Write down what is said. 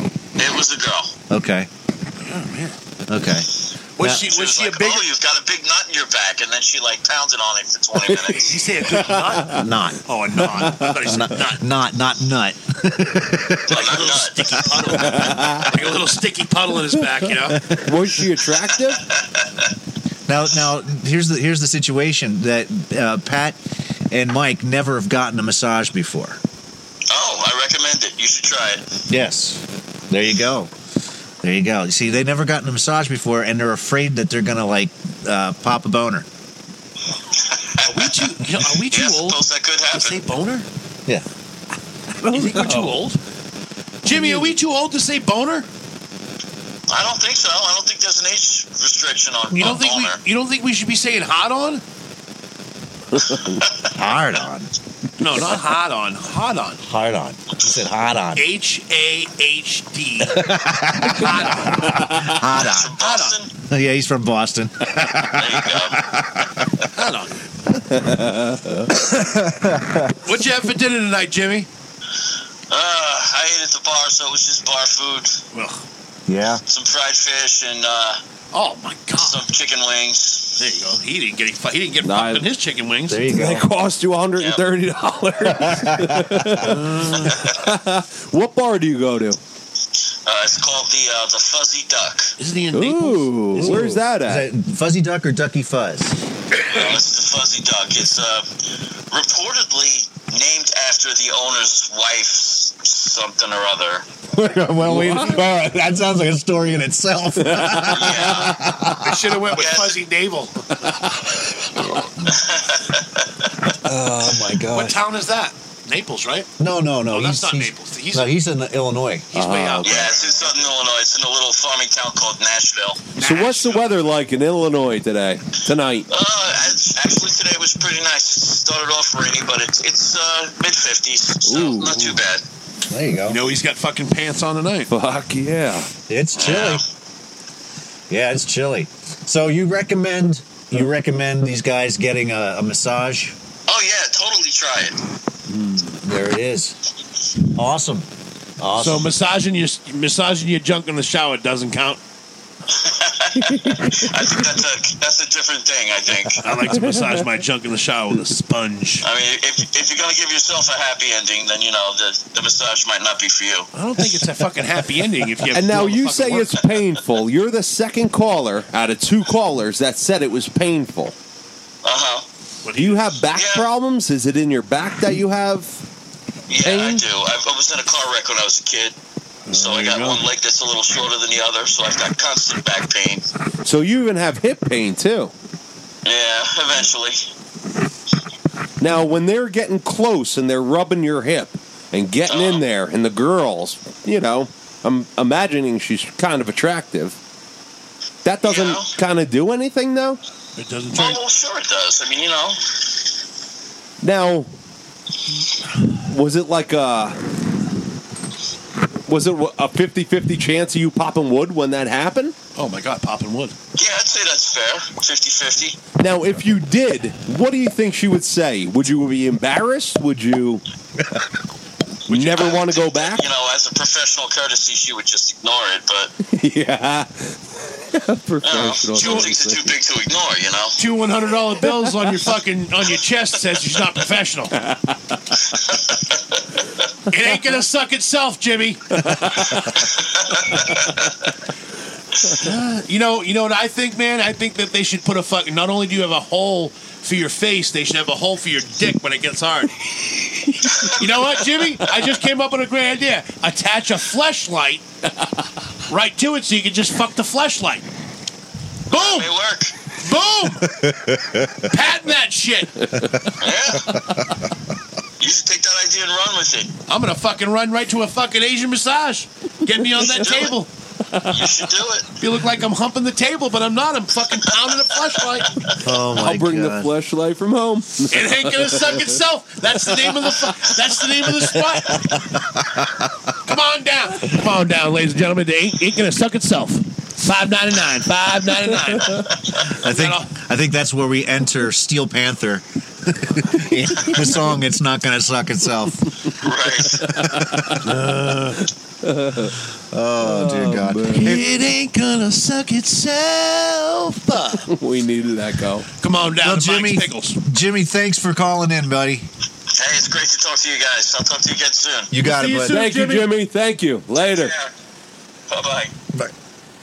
it was a girl. Okay. Oh man. Okay. Was Now- she She was was she a like, big? "Oh, you've got a big nut in your back," and then she like pounded on it for twenty Did minutes. you say a good nut? Not. Oh, a knot. I thought he said Not. nut. Not. Not nut. Like a little sticky puddle. like a little sticky puddle in his back, you know? Was she attractive? Now, now here's the here's the situation that uh, Pat and Mike never have gotten a massage before. Oh, I recommend it. You should try it. Yes, there you go, there you go. You see, they never gotten a massage before, and they're afraid that they're gonna like uh, pop a boner. Are we too, you know, are we too old Suppose that could to say happen. boner? Yeah. You think we're too Oh. old? Jimmy, are we too old to say boner? I don't think so. I don't think there's an age restriction on, You on don't think boner. we you don't think we should be saying hot on? Hard on, No, not hot on. Hot on. hard on. You said hard on, H A H D. Hot on. hard on. That's from Boston. Oh, Yeah, he's from Boston. There you go. Hot on. What'd you have for dinner tonight, Jimmy? Uh, I ate at the bar, so it was just bar food. Well, Yeah. Some fried fish and uh, oh my God! some chicken wings. There you go. He didn't get he didn't get Nah, popped in his chicken wings. There you That go. cost you $130. what bar do you go to? Uh, it's called the uh, the fuzzy duck. Isn't he in Naples? Ooh, where's that at? Is that fuzzy duck or ducky fuzz? Uh, it's the fuzzy duck. It's uh, reportedly named after the owner's wife, something or other. well, we, that sounds like a story in itself. Yeah, I should have went with Yes. Fuzzy Navel. oh my What god. town is that? Naples, right? No, no, no. Oh, that's he's, not he's, Naples. He's- no, he's in Illinois. He's way out. yeah. It's in southern Illinois. It's in a little farming town called Nashville. So what's the weather like in Illinois today? Tonight. Uh, it's- actually, today was pretty nice. Started off rainy, but it's it's uh, mid fifties, so Ooh. not too bad. There you go. You know he's got fucking pants on tonight. Fuck yeah. It's chilly. Yeah, it's chilly. So you recommend you recommend these guys getting a, a massage? Oh yeah, totally try it. There it is. Awesome. So Awesome. massaging your massaging your junk in the shower doesn't count. I think that's a that's a different thing. I think. I like to massage my junk in Oh, the shower with a sponge. I mean, if if you're gonna give yourself a happy ending, then you know the the massage might not be for you. I don't think it's a fucking happy ending if you. Have And to do now all the you fucking say work. it's painful. You're the second caller out of two callers that said it was painful. Uh huh. What Do you have back Yeah. problems? Is it in your back that you have? Yeah, I Pain? do. I, I was in a car wreck when I was a kid, so I you got go. one leg that's a little shorter than the other, so I've got constant back pain. So you even have hip pain too. Yeah, eventually. Now, when they're getting close and they're rubbing your hip and getting in there, and the girls, you know, I'm imagining she's kind of attractive. That doesn't Yeah. kind of do anything though. It doesn't Oh turn. well, sure it does. I mean, you know, Now, was it like a was it a 50-50 chance of you popping wood when that happened? Oh my god, popping wood. yeah, I'd say that's fair. 50-50. Now, if you did, what do you think she would say? Would you be embarrassed? Would you? Never want to go back? You know, as a professional courtesy, she would just ignore it, but yeah. Professional. Two things are too big to ignore, you know. Two one hundred dollar bills on your fucking on your chest says she's not professional. it ain't gonna suck itself, Jimmy. Uh, you know, you know what I think, man. I think that they should put a fucking. Not only do you have a hole for your face, they should have a hole for your dick when it gets hard. you know what, Jimmy? I just came up with a great idea. Attach a fleshlight right to it, so you can just fuck the fleshlight. Boom! It work. Boom! Patent that shit. You should take that idea and run with it. I'm gonna fucking run right to a fucking Asian massage. Get me on that table. You should do it. You look like I'm humping the table, but I'm not. I'm fucking pounding a flashlight. Oh my I'll bring the flashlight from home. It ain't gonna suck itself. That's the name of the. fu- That's the name of the spot. Come on down. Come on down, ladies and gentlemen. It ain't, ain't gonna suck itself. Five ninety nine. Five ninety nine. I think I think that's where we enter Steel Panther. the song "It's Not Gonna Suck Itself." oh dear God! It ain't gonna suck itself. we needed that go. Come on down, well, to Mike's Jimmy. Jimmy, thanks for calling in, buddy. Hey, it's great to talk to you guys. I'll talk to you again soon. You got it, bud. Thank you, Jimmy. Thank you. Later. Bye bye.